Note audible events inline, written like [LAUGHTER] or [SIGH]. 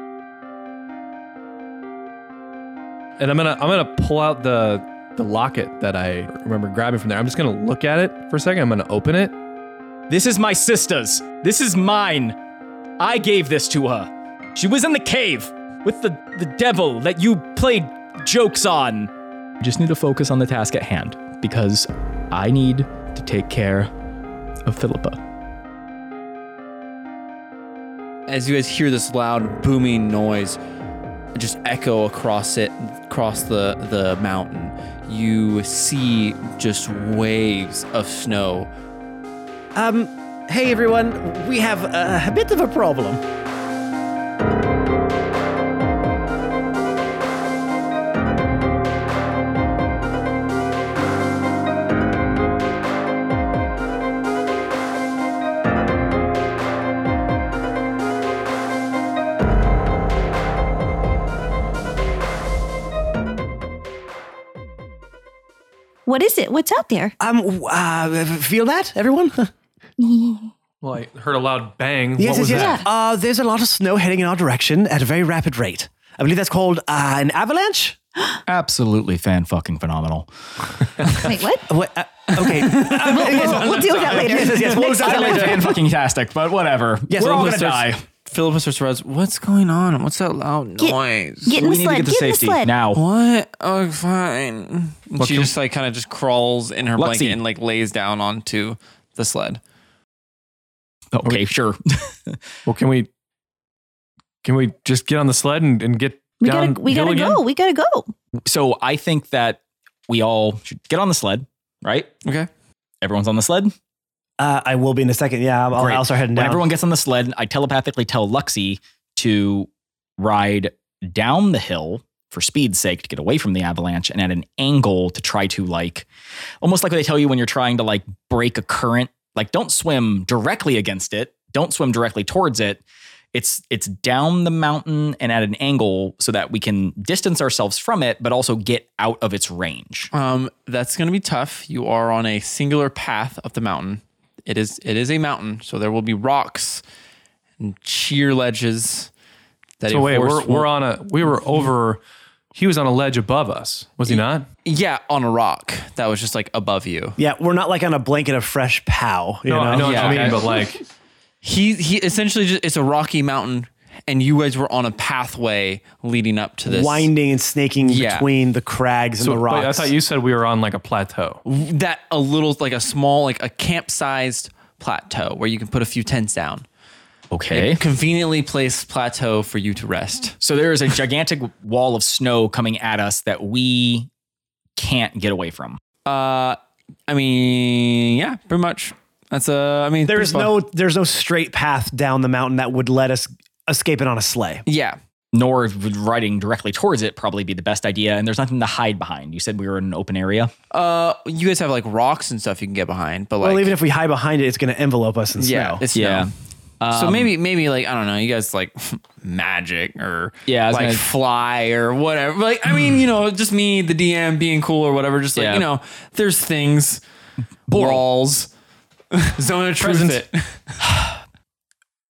and I'm gonna I'm gonna pull out the the locket that I remember grabbing from there. I'm just gonna look at it for a second. I'm gonna open it. This is my sister's. This is mine. I gave this to her. She was in the cave with the, the devil that you played jokes on. Just need to focus on the task at hand because I need to take care of Philippa. as you guys hear this loud booming noise just echo across it across the the mountain you see just waves of snow Um, hey everyone, we have a, a bit of a problem. What is it? What's out there? Um, w- uh, feel that, everyone? [LAUGHS] Well, I heard a loud bang. yes, what was yes, yes. that? Uh, there's a lot of snow heading in our direction at a very rapid rate. I believe that's called uh, an avalanche. Absolutely fan fucking phenomenal. Wait, what? What, uh, okay. [LAUGHS] Um, yes, [LAUGHS] We'll deal with that later. yes, yes, yes. What was that? fan fucking tastic, but whatever. Yes, We're all gonna almost die. philippa starts to realize what's going on what's that loud noise Get in the We need to get sled. to Get in the safety sled. now. what oh fine And she just like kind of just crawls in her blanket Lexi. and like lays down onto the sled Okay, sure. Well, can we can we just get on the sled and, and get We down? gotta, we hill gotta again? go. We gotta go. [LAUGHS] so I think that we all should get on the sled, right? okay Everyone's on the sled. Uh, I will be in a second. Yeah, I'll, I'll- Great. I'll start heading When down. everyone gets on the sled, I telepathically tell Luxy to ride down the hill for speed's sake to get away from the avalanche and at an angle to try to like almost like what they tell you when you're trying to like break a current. Like don't swim directly against it. Don't swim directly towards it. It's it's down the mountain and at an angle so that we can distance ourselves from it, but also get out of its range. Um, that's going to be tough. You are on a singular path up the mountain. It is it is a mountain, so there will be rocks and sheer ledges. That So a wait, we're, horse we're will- on a we were over. He was on a ledge above us, was he not? yeah on a rock that was just like above you. yeah, we're not like on a blanket of fresh pow. You No, know? I know Yeah, what you mean, okay. but like He he essentially just it's a rocky mountain, and you guys were on a pathway leading up to this Winding and snaking Yeah. between the crags and so- the [LAUGHS] but rocks. I thought you said we were on like a plateau. that a little like a small like a camp sized plateau where you can put a few tents down. Okay. Conveniently placed plateau for you to rest. So there is a gigantic wall of snow coming at us that we can't get away from. Uh, I mean, yeah, pretty much. That's uh, I mean, there pretty is fun. no there's no straight path down the mountain that would let us escape it on a sleigh. Yeah, Nor would riding directly towards it probably be the best idea. And there's nothing to hide behind. You said we were in an open area. uh, you guys have like rocks and stuff you can get behind, but like, well, even if we hide behind it, it's going to envelope us in yeah, snow. it's Yeah. yeah. so maybe, maybe like I don't know, you guys like [LAUGHS] magic or Yeah, I was like gonna- fly or whatever. Like I mean, you know, just me, the DM being cool or whatever. Just like Yeah. you know, there's things, walls, [LAUGHS] zone of truth. Present. It.